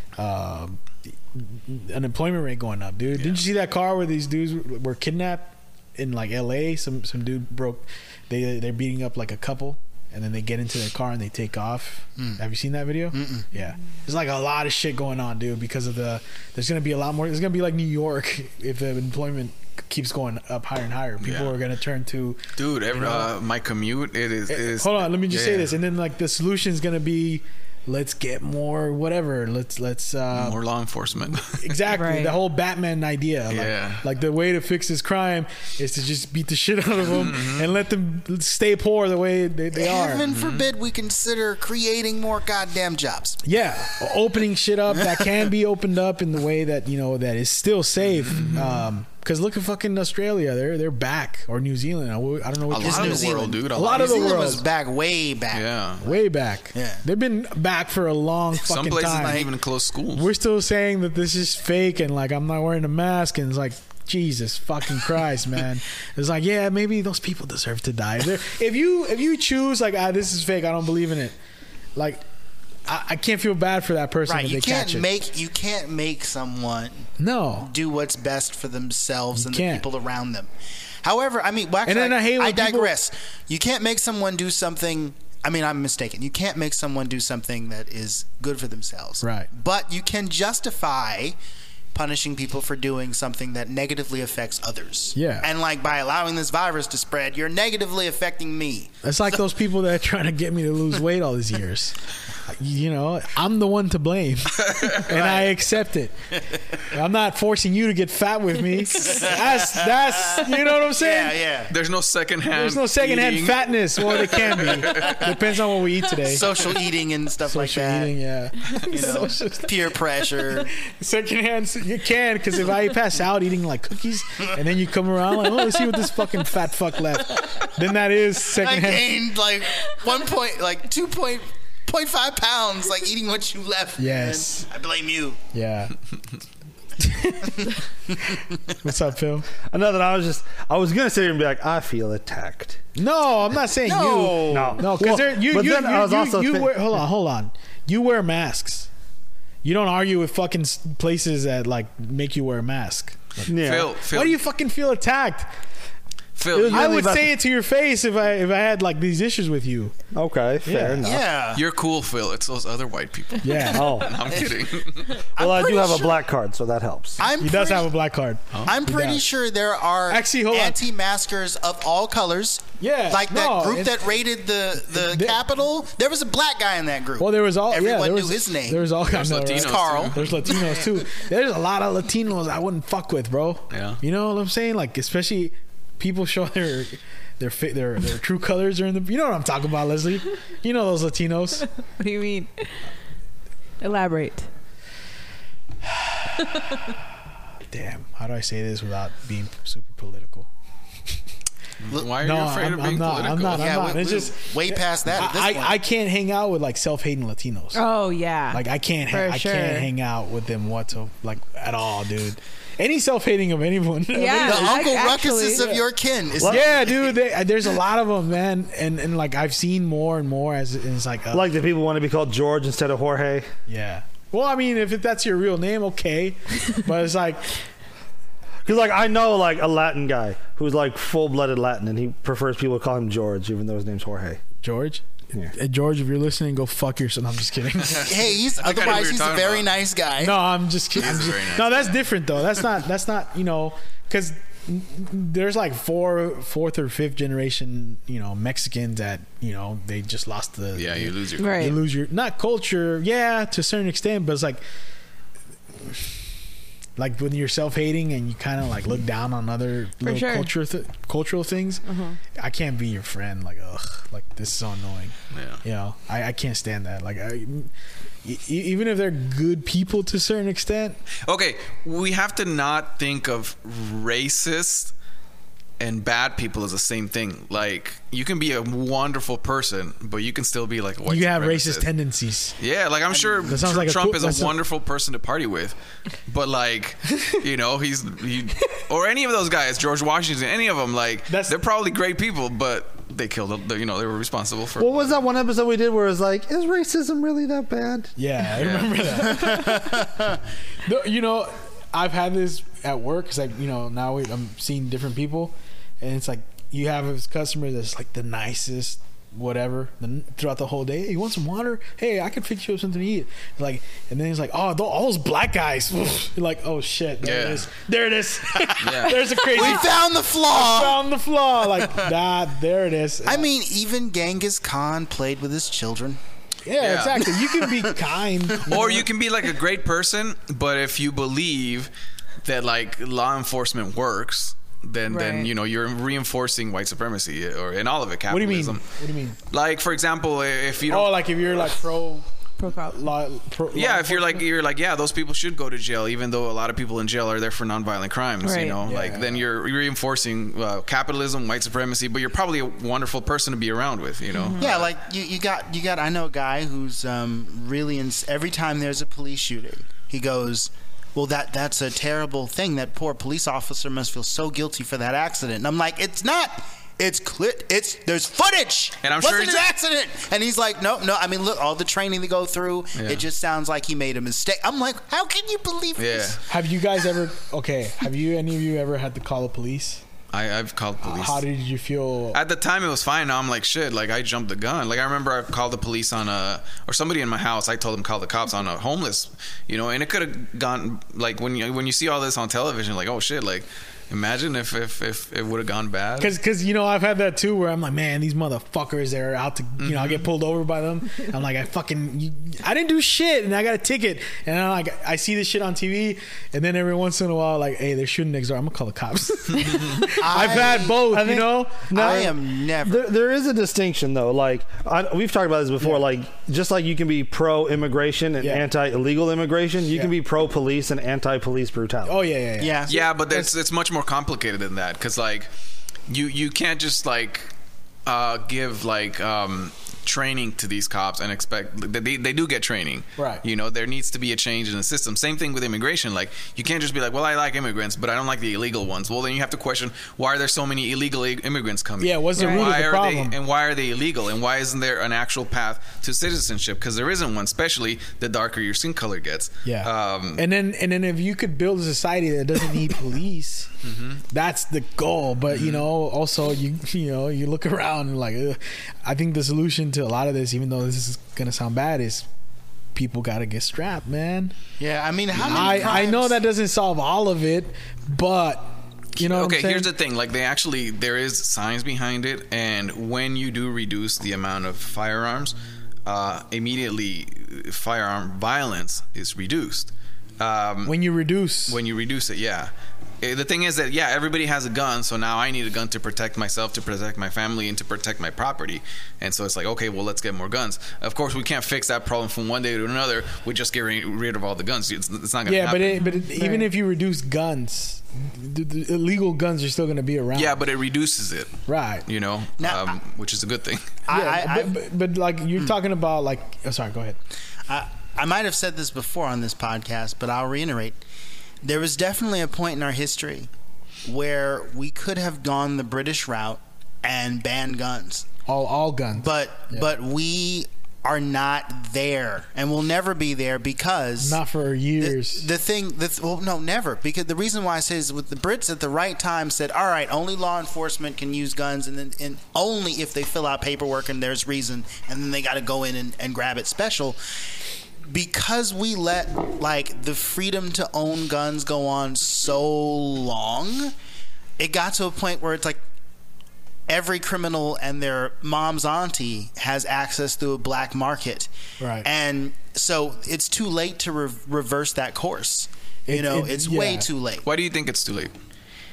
uh unemployment rate going up, dude. Didn't you see that car where these dudes were- were kidnapped in like L.A.? Some some dude broke. They they're beating up like a couple, and then they get into their car and they take off. Mm. Have you seen that video? Yeah, there's like a lot of shit going on, dude. Because of the there's gonna be a lot more. There's gonna be like New York if the employment keeps going up higher and higher. People Yeah. are gonna turn to dude. Every, uh, my commute, it is. It is eh, Hold on, let me just say yeah. this, and then like the solution is gonna be, let's get more whatever. Let's let's uh, More law enforcement. exactly Right. the whole Batman idea. Like, Yeah. like the way to fix this crime is to just beat the shit out of them Mm-hmm. and let them stay poor the way they, they are. Heaven forbid we consider creating more goddamn jobs. Yeah, opening shit up that can be opened up in the way that you know that is still safe. Mm-hmm. Um, because look at fucking Australia, they're they're back or New Zealand. I w- I don't know a lot what New of the Zealand. world, dude. A, A lot of the New Zealand world. was back way back. yeah. way back. Yeah. they've been back for a long fucking Some places time. not even close schools. we're still saying that this is fake and like I'm not wearing a mask and it's like Jesus fucking Christ, man. It's like, yeah, maybe those people deserve to die. They're- if you if you choose like ah, this is fake, I don't believe in it. Like I, I can't feel bad for that person Right, if they you catch can't it. make you can't make someone no. do what's best for themselves and can't. the people around them. However, I mean, well, actually, then I hate when people- digress. You can't make someone do something. I mean, I'm mistaken. You can't make someone do something that is good for themselves. Right. But you can justify punishing people for doing something that negatively affects others. Yeah. And like by allowing this virus to spread, you're negatively affecting me. It's like those people that are trying to get me to lose weight all these years. You know, I'm the one to blame, and I accept it. I'm not forcing you to get fat with me. That's that's you know what I'm saying. Yeah, yeah. There's no secondhand. There's no secondhand eating. fatness. Well, there can be. Depends on what we eat today. Social eating and stuff like Social that. eating, yeah. You know, peer pressure. Secondhand, you can because if I pass out eating like cookies, and then you come around like, oh, let's see what this fucking fat fuck left, then that is I secondhand. gained like one point, like two point point five pounds, like eating what you left. Yes. man. I blame you. Yeah. What's up, Phil? Another, I was just, I was gonna sit here and be like, I feel attacked. No, I'm not saying you. no, No, because Well, you, but you, then you, I was you- also you thi- wear, hold on, hold on. You wear masks. You don't argue with fucking s- places that like make you wear a mask. yeah. Phil, Phil, Why do you fucking feel attacked? Phil, It was you- I really would about- say it to your face if I if I had like these issues with you. Okay, fair Yeah. enough. Yeah. you're cool, Phil. It's those other white people. Yeah. Oh, I'm kidding. well, I do pretty have a sure- black card, so that helps. I'm He pretty, does have a black card. Oh. I'm pretty does. sure there are Actually, hold on. anti-maskers of all colors. Yeah, like no, that group it- that raided the the They- Capitol. There was a black guy in that group. Well, there was all Everyone yeah, there knew was, his name. There was all kinds of Latinos, Carl. too. There's Latinos too. There's a lot of Latinos I wouldn't fuck with, bro. Yeah. You know what I'm saying? Like especially people show their their fa- their their true colors are in the. You know what I'm talking about, Leslie? You know those Latinos. What do you mean? Elaborate. Damn. How do I say this without being super political? Why are No, you afraid I'm- of I'm being not- I'm political? not- yeah, not. we- It's we- just- way past that. At this I, point. I I can't hang out with like self-hating Latinos. Oh yeah. Like I can't, ha- For I sure. can't hang out with them whatso like at all, dude. Any self-hating of anyone? Yeah. the I- Uncle actually- Ruckuses of your kin. Is, yeah, dude. They, uh, there's a lot of them, man, and and like I've seen more and more as and it's like, uh, Like, do people want to be called George instead of Jorge? yeah. Well, I mean, if it, that's your real name, okay, but it's like, Because, like, I know, like, a Latin guy who's, like, full blooded Latin, and he prefers people to call him George, even though his name's Jorge. George. Yeah. Uh, George, if you're listening, go fuck yourself. No, I'm just kidding. Hey, he's I knew what you otherwise were he's a talking very about. nice guy. no, I'm just kidding. I'm He's just- very nice no, that's different though. That's not. That's not. You know, because there's like four, fourth or fifth generation, you know, Mexicans that you know they just lost the yeah, you lose your. right. you lose your not culture, yeah, to a certain extent, but it's like like when you're self hating and you kind of like look down on other little sure. Mm-hmm. culture th- cultural things. I can't be your friend. Like ugh, like this is so annoying. Yeah. You know, I, I can't stand that. Like, I, e- e- even if they're good people to a certain extent, Okay, we have to not think of racist and bad people as the same thing. Like you can be a wonderful person, but you can still be like a white. you have supremacist. racist tendencies. Yeah, like I'm sure That sounds Tr- like a Trump cool- is that's a a- wonderful person to party with, but like, you know, he's he, or any of those guys, George Washington, any of them, like That's- they're probably great people, but they killed. The, you know, they were responsible for. What was that one episode we did where it was like, is racism really that bad? Yeah, I remember that. No, you know, I've had this at work because I, you know, now we, I'm seeing different people, and it's like you have this customer that's like the nicest, whatever, the, throughout the whole day. "Hey, you want some water? Hey, I could fix you up something to eat. Like, and then he's like, oh, tho- all those black guys. You're like, oh shit, there it Yeah. is, there it is. Yeah. There's a crazy. We found the flaw. Found the flaw, like that. There it is. I mean, even Genghis Khan played with his children. yeah, yeah. exactly. You can be kind, Or you can be like a great person, but if you believe that like law enforcement works, then then Right. you know you're reinforcing white supremacy or in all of it What do you mean? capitalism. What do you mean? Like for example, i- if you don't. Oh, like if you're like pro Pro cop. law. Pro, yeah, law if you're like you're like yeah, those people should go to jail, even though a lot of people in jail are there for nonviolent crimes. Right. You know, Yeah. like then you're reinforcing uh, capitalism, white supremacy, but you're probably a wonderful person to be around with. You know, Mm-hmm. Yeah, like you, you got you got. I know a guy who's um, really in, every time there's a police shooting, he goes, "Well, that that's a terrible thing. That poor police officer must feel so guilty for that accident." And I'm like, "It's not." It's clear. It's there's footage. And I'm Wasn't sure an he's- accident. And he's like, no, no. I mean, look, all the training they go through. Yeah. It just sounds like he made a mistake. I'm like, how can you believe yeah. this? Have you guys ever? Okay, have you any of you ever had to call the police? I, I've called police. How did you feel? At the time, it was fine. Now I'm like, shit. Like I jumped the gun. Like I remember I called the police on a or somebody in my house. I told them call the cops on a homeless. You know, and it could have gone like when you when you see all this on television, like oh shit, like imagine if if if it would have gone bad. Cause, cause you know I've had that too, where I'm like, man, these motherfuckers, they're out to, you know, I get Mm-hmm. pulled over by them. I'm like, I fucking, you, I didn't do shit, and I got a ticket, and I'm like, I see this shit on TV, and then every once in a while, like, hey, they're shooting next door. I'm gonna call the cops. I've had both, you know. I am never. There, there is a distinction though. Like I, we've talked about this before. Like just like you can be pro immigration and Yeah. anti illegal immigration, you Yeah. can be pro police and anti police brutality. Oh yeah, yeah, yeah. yeah. yeah, but that's it's much more complicated than that. Cause like you you can't just like uh, give like um, training to these cops and expect they they do get training. Right. You know there needs to be a change in the system. Same thing with immigration. Like you can't just be like, well, I like immigrants, but I don't like the illegal ones. Well, then you have to question why are there so many illegal i- immigrants coming? Yeah, what's the And root of why the are problem? They, and why are they illegal? And why isn't there an actual path to citizenship? Because there isn't one, especially the darker your skin color gets. Yeah. Um, and then and then if you could build a society that doesn't need police, Mm-hmm. that's the goal. But you know, also you you know you look around and like, ugh. I think the solution to a lot of this, even though this is gonna sound bad, is people gotta get strapped, man. Yeah, I mean, how many I I know crimes- that doesn't solve all of it, but you know. what I'm okay saying? here's the thing like they actually there is science behind it and when you do reduce the amount of firearms uh, immediately uh, firearm violence is reduced um, when you reduce. when you reduce it yeah Eh, the thing is that yeah everybody has a gun so now i need a gun to protect myself to protect my family and to protect my property and so it's like okay well let's get more guns of course we can't fix that problem from one day to another we just get ri- rid of all the guns it's, it's not gonna yeah, happen. but it, but it, even if you reduce guns, the, the illegal guns are still going to be around. yeah but it reduces it right. you know Now, um, which is a good thing I- Yeah, I- Hmm. I- but, but, but like you're talking about like oh, sorry, go ahead. I, I might have said this before on this podcast, but I'll reiterate. There was definitely a point in our history where we could have gone the British route and banned guns, All all guns. but Yeah. but we are not there, and we'll never be there because not for years. the, the thing, the th- well, no, never. Because the reason why I say is with the Brits at the right time said, all right, only law enforcement can use guns, and then and only if they fill out paperwork and there's reason, and then they got to go in and, and grab it special. Because we let like the freedom to own guns go on so long, it got to a point where it's like every criminal and their mom's auntie has access through a black market. Right. And so it's too late to re- reverse that course. It- you know, it- it's yeah. way too late. Why do you think it's too late?